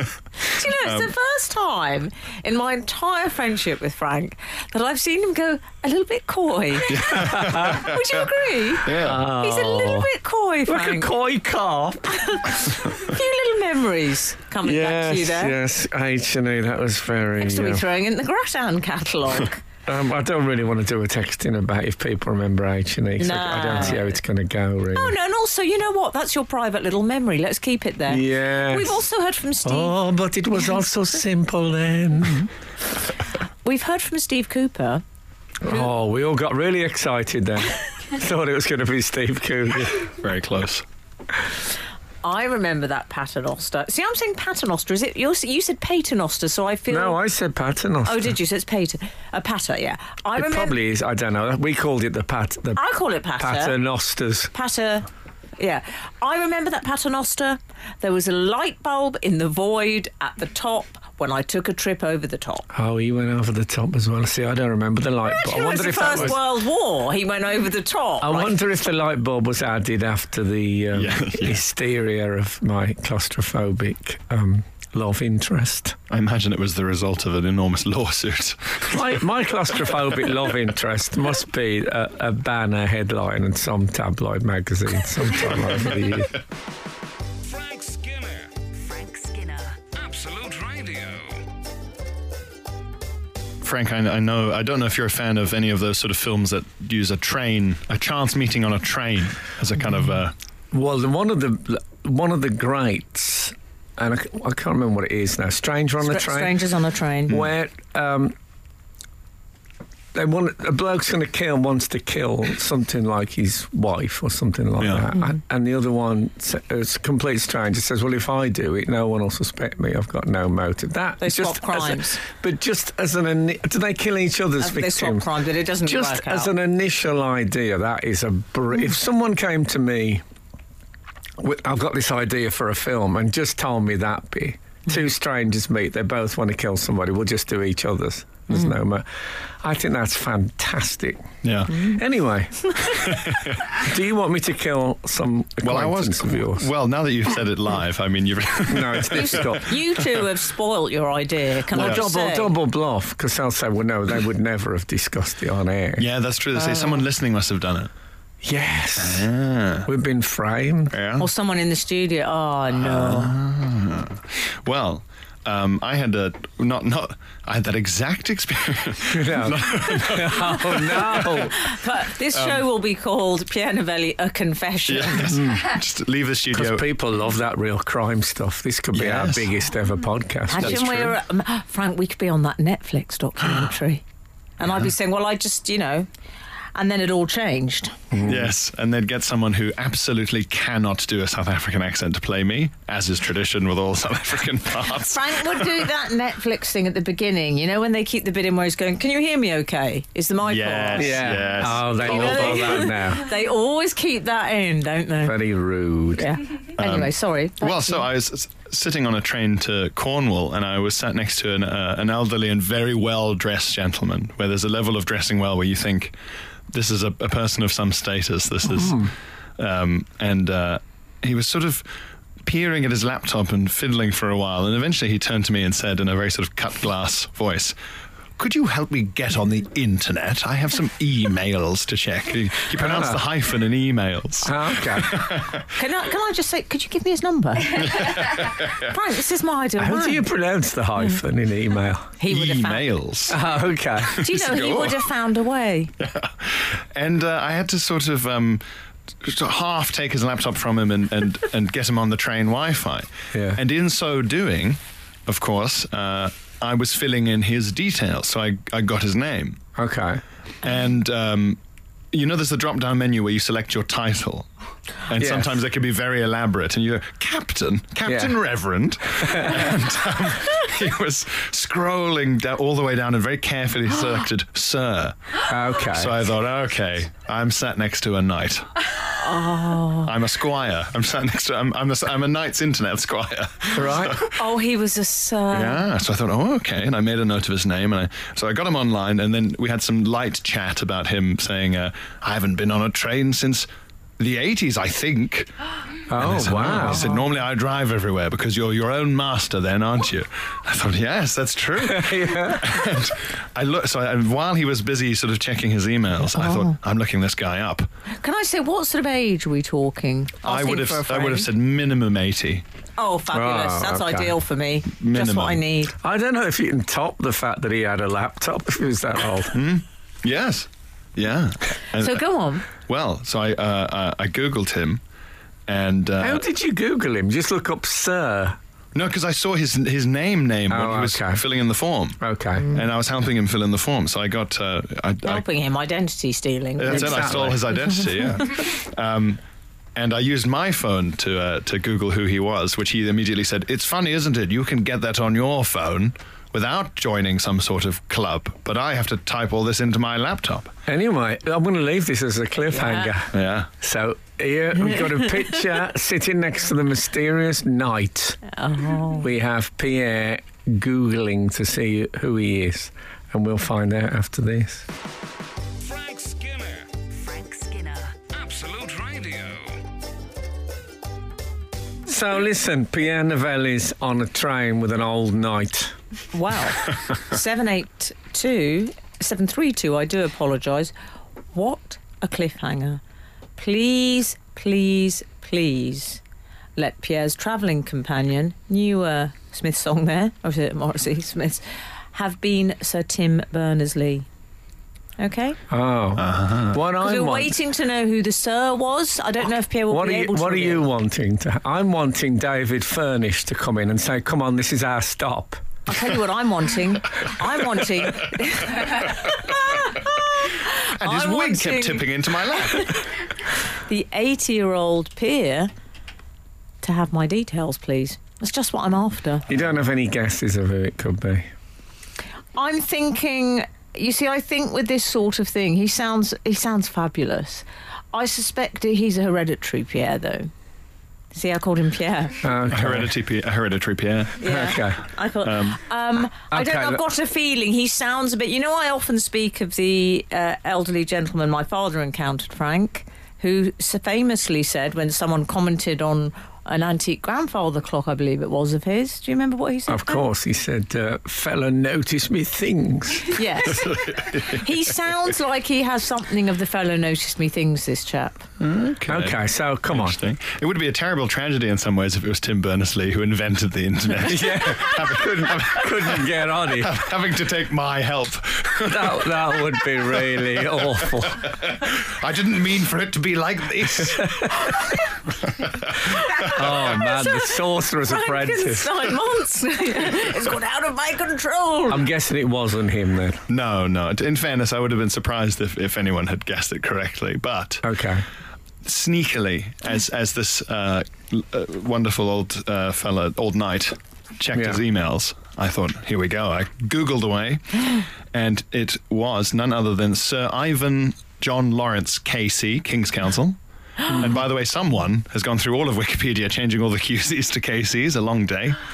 you know, it's Um, the first time in my entire friendship with Frank that I've seen him go a little bit coy. Would you agree? Uh, Yeah. He's a little bit coy, Oh. Like a Frank. coy carp. a few little memories coming back Yes, to you there. yes, H&E, that was very... Next to uh, be throwing in the Gratin catalogue. um, I don't really want to do a texting about if people remember H&E, 'cause I, I No. don't see how it's going to go, really. oh, no, and also, you know what? That's your private little memory. Let's keep it there. Yes. We've also heard from Steve. Oh, but it was also simple then. We've heard from Steve Cooper. oh, we all got really excited then. Thought it was going to be Steve Coogan. Very close. I remember that paternoster. See, I'm saying paternoster. Is it? You're, you said paternoster, so I feel. No, I said paternoster. Oh, did you? So it's pater. A pater, yeah. I It remember. probably is. I don't know. We called it the pat the I call it pater. paternosters. Pater. Yeah. I remember that paternoster. There was a light bulb in the void at the top when I took a trip over the top. Oh, he went over the top as well. See, I don't remember the light bulb. I It was wonder the if that First was. World War. He went over the top. I wonder if the light bulb was added after the um, Yeah, yeah. hysteria of my claustrophobic um, love interest. I imagine it was the result of an enormous lawsuit. My, my claustrophobic love interest must be a, a banner headline in some tabloid magazine sometime over the year. Frank Skinner. Frank Skinner. Absolute Radio. Frank, I, I know. I don't know if you're a fan of any of those sort of films that use a train, a chance meeting on a train, as a kind of uh, Well, the- one of the one of the greats, and I, c- I can't remember what it is now. Stranger on the Str- train. Strangers on a train. where um, they want a bloke's going to kill wants to kill something like his wife or something like Yeah. that, Mm-hmm. and, and the other one, s- it's a complete stranger, says, "Well, if I do it, no one will suspect me. I've got no motive." That They swap as a- crimes. but just as an ini- do they kill each other's Uh, They swap victims? crimes, but it doesn't just work as out. Mm. an initial idea, that is a. Br- if someone came to me, with, I've got this idea for a film, and just told me that be Mm. two strangers meet, they both want to kill somebody, we'll just do each other's. There's Mm. no mo- I think that's fantastic. yeah. Mm. Anyway, do you want me to kill some Well, I was. acquaintance of yours? Well, now that you've said it live, I mean, you've. no, it's difficult. you two have spoilt your idea. Can I Well, just double, say? double bluff, because I'll say, well, no, they would never have discussed it on air. yeah, that's true. They say someone listening must have done it. Yes. Yeah. We've been framed. Yeah. Or someone in the studio. Oh no. Well, um, I had a not not I had that exact experience. No. oh, no. But this show will be called Pierre Novelli A Confession. yes. Just leave the studio. Because people love that real crime stuff. This could be our Yes. biggest ever podcast. Imagine we true. were, um, Frank, we could be on that Netflix documentary. and I'd be saying, well, I just, you know. And then it all changed. Yes, and they'd get someone who absolutely cannot do a South African accent to play me, as is tradition with all South African parts. Frank would do that Netflix thing at the beginning, you know, when they keep the bit in where he's going, Can you hear me okay? Is the mic Yes. on? yes. Oh, they Oh, love all they- that now. They always keep that in, don't they? Very rude. yeah. Anyway, sorry. Back Well, to so you. I was s- sitting on a train to Cornwall, and I was sat next to an, uh, an elderly and very well dressed gentleman, where there's a level of dressing well where you think this is a, a person of some status. This is, Hmm. um, and uh, he was sort of peering at his laptop and fiddling for a while, and eventually he turned to me and said in a very sort of cut glass voice. Could you help me get on the internet? I have some emails to check. He, he pronounced the Ah. hyphen in emails. Ah, Okay. Can I, can I just say, could you give me his number? Frank, this is my idea. How do you pronounce the hyphen in email? He would have found. emails. Ah, okay. Do you know he Go would on. have found a way? and uh, I had to sort of um, sort of half take his laptop from him and, and, and get him on the train Wi-Fi. Yeah. And in so doing, of course, uh, I was filling in his details, so I, I got his name. Okay. And um, you know, there's the drop-down menu where you select your title. And Yes. sometimes they can be very elaborate, and you go, Captain, Captain Yeah. Reverend. and um, he was scrolling down, all the way down and very carefully selected Sir. Okay. So I thought, okay, I'm sat next to a knight. I'm a squire. I'm sat next to. I'm I'm a, I'm a knight's internet squire. right. Oh, he was a sir. Yeah. So I thought, oh, okay, and I made a note of his name, and I so I got him online, and then we had some light chat about him saying, uh, I haven't been on a train since the 80s, I think. And Oh, they said, wow. He said, normally I drive everywhere because you're your own master then, aren't you? I thought, yes, that's true. and I look, so I, and while he was busy sort of checking his emails, I thought, I'm looking this guy up. Can I say what sort of age are we talking? I Asking would, for have, a I would have friend. said minimum 80. Oh, fabulous! Oh, That's okay. ideal for me. Just Minimum. what I need. I don't know if you can top the fact that he had a laptop if he was that old. Yes. Yeah. And- uh, So go on. Well, so I, uh, uh, I Googled him. And uh, How did you Google him? Just look up Sir. No, because I saw his his name name Oh, when he was okay. filling in the form, Okay. and I was helping him fill in the form. So I got uh, I, I, Helping him identity stealing. that's it. I stole his identity. Yeah. um, and I used my phone to uh, to Google who he was, which he immediately said, "It's funny, isn't it? You can get that on your phone." Without joining some sort of club, but I have to type all this into my laptop. Anyway, I'm going to leave this as a cliffhanger. Yeah. So here we've got a picture sitting next to the mysterious knight. Oh. We have Pierre Googling to see who he is, and we'll find out after this. Frank Skinner. Frank Skinner. Absolute Radio. So listen, Pierre Novelli's on a train with an old knight. Wow. 782, 732, I do apologise. What a cliffhanger. Please, please, please let Pierre's travelling companion, new uh, Smith song there, or is it Morrissey Smith, have been Sir Tim Berners Lee. Okay? Oh, what Because I we're want. waiting to know who the Sir was. I don't know if Pierre will What be are you? able to. What are you reveal. wanting? To, I'm wanting David Furnish to come in and say, "Come on, this is our stop." I'll tell you what I'm wanting. I'm wanting. And his I'm wig wanting- kept tipping into my lap. the 80 year old peer to have my details, please. That's just what I'm after. You don't have any guesses of who it could be. I'm thinking, you see, I think with this sort of thing, he sounds he sounds fabulous. I suspect that he's a hereditary Pierre, though. See, I called him Pierre. A Okay. hereditary, P- a hereditary Pierre. Okay. I thought. Um, I don't okay, know. I've look- got a feeling he sounds a bit. You know, I often speak of the uh, elderly gentleman my father encountered, Frank, who s- famously said when someone commented on an antique grandfather clock, I believe it was of his. Do you remember what he said? Of Frank? course, he said, uh, "Fella, notice me things." Yes. he sounds like he has something of the fellow noticed me things. This chap. Okay, so come on. Interesting. It would be a terrible tragedy in some ways if it was Tim Berners Lee who invented the internet. couldn't, couldn't get on it. Having to take my help. That, that would be really awful. I didn't mean for it to be like this. Oh man, the sorcerer's apprentice. Frankenstein monster. it's gone out of my control. I'm guessing it wasn't him then. no, no. In fairness, I would have been surprised if, if anyone had guessed it correctly. But Okay. sneakily, as as this uh, l- uh, wonderful old uh, fella, old knight, checked Yeah. his emails, I thought, here we go. I Googled away, and it was none other than Sir Ivan John Lawrence KC, King's Counsel. and by the way, someone has gone through all of Wikipedia, changing all the QCs to KCs. A long day.